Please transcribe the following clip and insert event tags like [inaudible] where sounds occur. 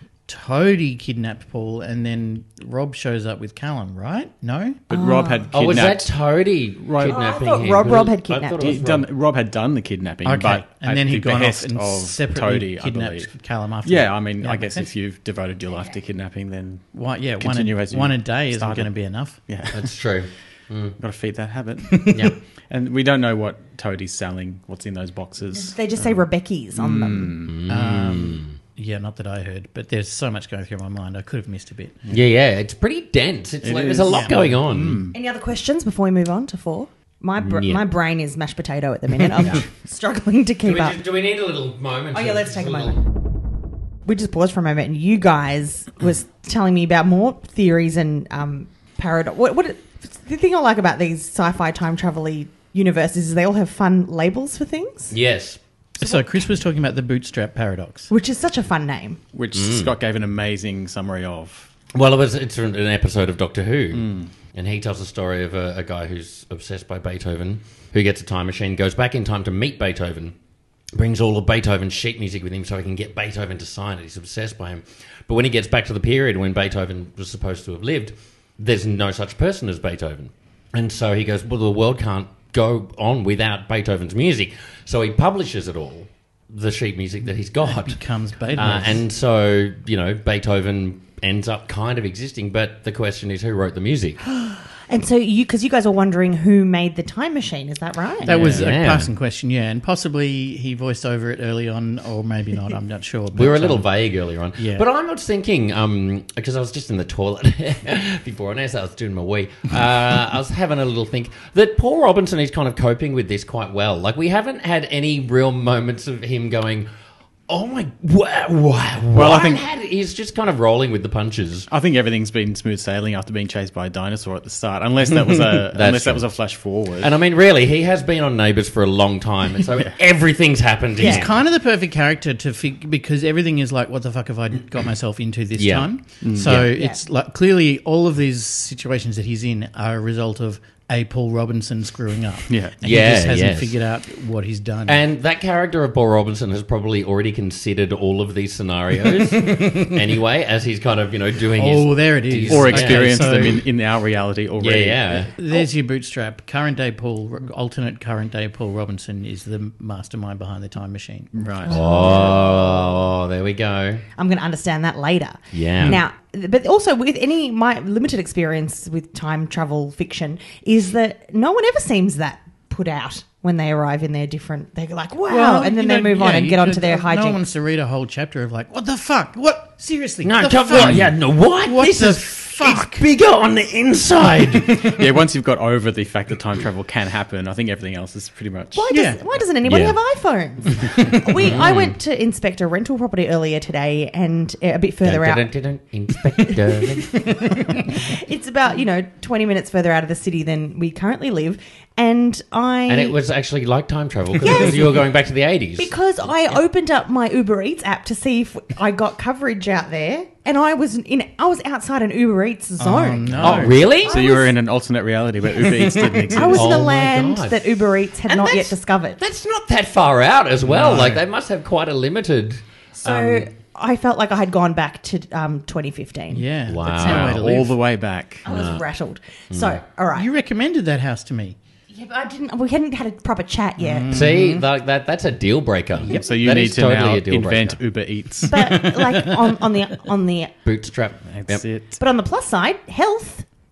Toadie kidnapped Paul, and then Rob shows up with Callum, right? No, But Rob had kidnapped. Oh, was that Toadie kidnapping Oh, I thought him? Rob- Rob had I thought it kidnapped was He'd Rob. done, Rob had done the kidnapping, okay, but and at then he the got off behest and of separately Toadie, I kidnapped believe. Callum after. Yeah, that. I mean, I makes guess sense. if you've devoted your life to kidnapping, then Why, yeah, one Continue a, as you one a day isn't started. going to be enough. yeah, [laughs] That's true. got to feed that habit. Yeah. [laughs] and we don't know what Toadie's selling, what's in those boxes. They just say Rebecca's on them. Yeah, not that I heard, but there's so much going through my mind. I could have missed a bit. Yeah, yeah. It's pretty dense. It's It like there's a is. Mm. lot Yeah. going on. Any other questions before we move on to four? My br- Mm. Yeah. my brain is mashed potato at the minute. I'm struggling to Do keep we, up. just- do we need a little moment? Oh, to- yeah, let's take a little- we just paused for a moment, and you guys was telling me about more theories and um, paradox. What, what the thing I like about these sci-fi time travel universes is they all have fun labels for things, Yes. So Chris was talking about the bootstrap Mm. paradox. which is such a fun name. which Scott gave an amazing summary of. Well, it was it's an an episode of Doctor Who, and he tells the story of a, a guy who's obsessed by Beethoven, who gets a time machine, goes back in time to meet Beethoven, brings all of Beethoven's sheet music with him so he can get Beethoven to sign it. He's obsessed by him, but when he gets back to the period when Beethoven was supposed to have lived, there's no such person as Beethoven, and so he goes, well, the world can't go on without Beethoven's music, so he publishes it all the sheet music that he's got. Comes Beethoven. Uh, and so, you know, Beethoven ends up kind of existing, but the question is who wrote the [gasps] music? And so you, because you guys were wondering who made the time machine, is that right? that was a Yeah. passing question, yeah, and possibly he voiced over it early on, or maybe not. I'm not sure. We were a but, little um, vague earlier on. yeah. But I was thinking, um, because I was just in the toilet [laughs] before, and as I was doing my wee, uh, I was having a little think that Paul Robinson is kind of coping with this quite well. Like, we haven't had any real moments of him going, oh my, wow, wow, Well, I think- Had, he's just kind of rolling with the punches. I think everything's been smooth sailing after being chased by a dinosaur at the start, unless that [laughs] was a unless true. that was a flash forward. And I mean, really, he has been on Neighbours for a long time, [laughs] and so everything's happened. to He's him. kind of the perfect character to fig- because everything is like, what the fuck have I got myself into this Yeah. time? So it's like clearly all of these situations that he's in are a result of a Paul Robinson screwing up. Yeah. and Yeah, he just hasn't yes. figured out what he's done. And that character of Paul Robinson has probably already considered all of these [laughs] scenarios anyway, as he's kind of, you know, doing oh, his. there it is. or Okay, experience so them in, in our reality Yeah, already. yeah. There's your bootstrap. Current day Paul, alternate current day Paul Robinson is the mastermind behind the time machine. Right. Oh, there we go. I'm going to understand that later. Yeah. Now, but also with any my limited experience with time travel fiction is that no one ever seems that put out when they arrive in their different. They're like, wow, and then you they know, move on yeah, and you get on could- to their hijinks. No one wants to read a whole chapter of like, what the fuck? What seriously? No, the come on. fuck? Yeah, no, what? What this the is fuck? It's bigger on the inside. [laughs] yeah, once you've got over the fact that time travel can happen, I think everything else is pretty much. Why, Yeah. does, why doesn't anybody Yeah. have iPhones? we, I went to inspect a rental property earlier today and uh, a bit further out. Inspector. It's about, you know, 20 minutes further out of the city than we currently live. And I. and it was actually like time travel because you were going back to the 80s. Because I opened up my Uber Eats app to see if I got coverage out there, and I was in I was outside an Uber Eats zone. No. oh, really? So you were in an alternate reality where Uber Eats [laughs] didn't I was exist. in a Oh my land God. that Uber Eats had And not yet that's- discovered. That's not that far out as well. Like, they must have quite a limited. So I felt like I had gone back to um, 2015. Yeah. Wow. That's no way to live. all the way back. I was rattled. So all right, You recommended that house to me. yeah, but I didn't. We hadn't had a proper chat yet. Mm. See, like that, that's a deal breaker. So you That need is to totally now a deal invent breaker. Uber Eats. [laughs] But like on, on the on the bootstrap. That's it. but on the plus side, health.